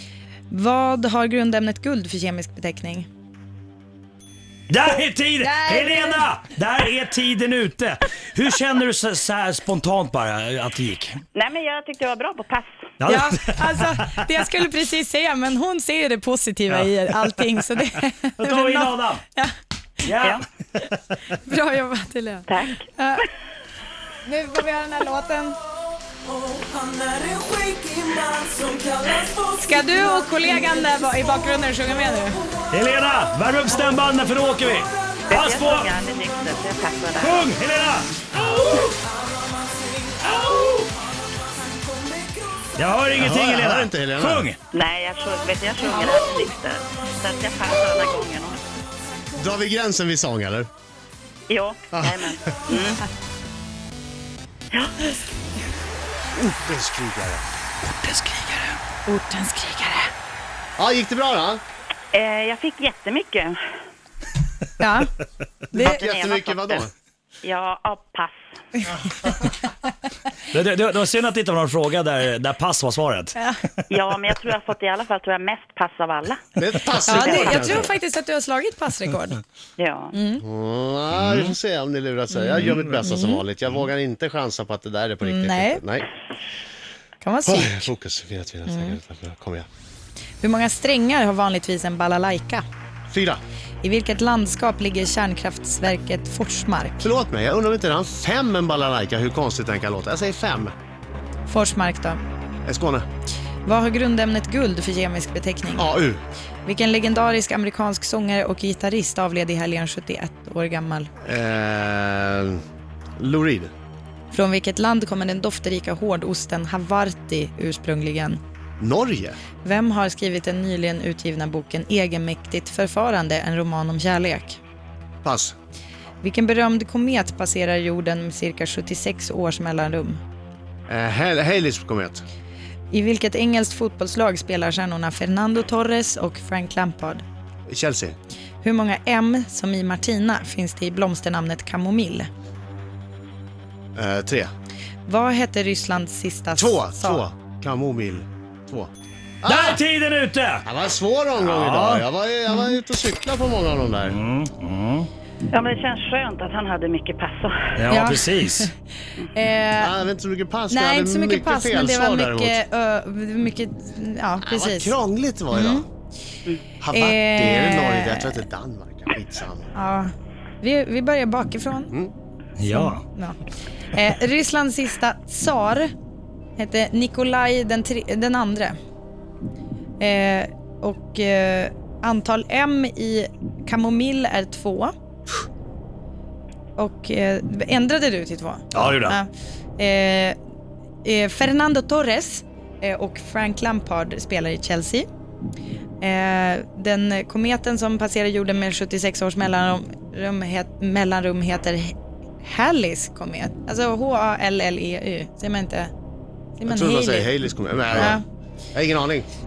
Vad har grundämnet guld för kemisk beteckning? Där är tiden! Där är Helena! Där är tiden ute! Hur känner du så, så här spontant bara eh, att det gick? Nej, men jag tyckte jag var bra på pass. Ja, alltså det jag skulle precis säga, men hon ser det positiva i allting. Så det, Då tar vi in Adam. Ja, Ja. bra jobbat Helena. Tack. Ja. Nu får vi höra den här låten. Ska du och kollegan där ba- i bakgrunden sjunga med nu? Helena, värm upp stämbanden för nu åker vi! Pass på! Jag sjöng aldrig nykter, så jag passade. Sjung Helena! Au! Au! Jag hör ingenting Jag hör- jag Helena. hör inte, Helena. Sjung! Nej, jag, sjöng, vet, du, jag sjunger aldrig nykter. Så att jag passade den här gången. Drar vi gränsen vid sång eller? Jo, jajamän. Ortens krigare. Ortens krigare. Ja, gick det bra då? Eh, jag fick jättemycket. Ja. Det, Jättemycket vadå? Ja, ja, pass. Det, det, det var synd att det inte var någon fråga där, där pass var svaret. Ja, men jag tror jag har fått i alla fall tror jag mest pass av alla. Det är ett ja, passrekord det, jag kanske. Mm, tror faktiskt att du har slagit passrekord. Ja. Mm. Ja, vi får se om ni lurar sig. Jag gör mitt bästa som vanligt. Jag vågar inte chansa på att det där är på riktigt. Mm. Nej. Nej. Kan man se. Oj, fokus. Vinna, vinna, Mm. säkert. Kom igen. Hur många strängar har vanligtvis en balalaika? Fyra. I vilket landskap ligger kärnkraftsverket Forsmark? Förlåt mig, jag undrar om inte det är fem en balalaika, hur konstigt den kan låta. Jag säger fem. Forsmark då. Eh, Skåne. Vad har grundämnet guld för kemisk beteckning? AU. Vilken legendarisk amerikansk sångare och gitarrist avled i helgen 71 år gammal? Eh, Lorid. Från vilket land kommer den doftrika hårdosten Havarti ursprungligen? Norge? Vem har skrivit den nyligen utgivna boken Egenmäktigt förfarande, en roman om kärlek? Pass. Vilken berömd komet passerar jorden med cirka 76 års mellanrum? Eh, Hal- Haleys komet. I vilket engelskt fotbollslag spelar stjärnorna Fernando Torres och Frank Lampard? Chelsea. Hur många M, som i Martina, finns det i blomsternamnet kamomill? Eh, tre. Vad hette Rysslands sista Två. tsar? Två. Kamomill. Två. Där är tiden ute! Det var en svår omgång idag. Jag var, jag var ute och cyklade på många av de där. Mm. Ja, men det känns skönt att han hade mycket pass. och- Ja, Ja. precis. Eh, Ah, det var inte så mycket pass. jag nej, hade inte så mycket pass, men det felsvar var däremot. mycket... Ö, mycket ja, Vad precis. Mm. krångligt det var idag. Havarti, är det Eh. Norge? Jag tror att det är Danmark. Skitsamma. Ja. Vi, vi börjar bakifrån. Mm. Ja. Ja. Eh, Rysslands sista tsar hette Nikolaj den, tre- den andre. Eh, och eh, antal M i kamomill är två. Och eh, ändrade du till två? Ja, det gjorde han. Ja. Eh, eh, Fernando Torres eh, och Frank Lampard spelar i Chelsea. Eh, den kometen som passerar jorden med 76 års mellanrum, rum, het, mellanrum heter H- Halleys komet. Alltså H-A-L-L-E-Y. Säger man inte? Säger Jag man trodde man säger Haley? Haleys komet. Men, Ja. Jag har ingen aning.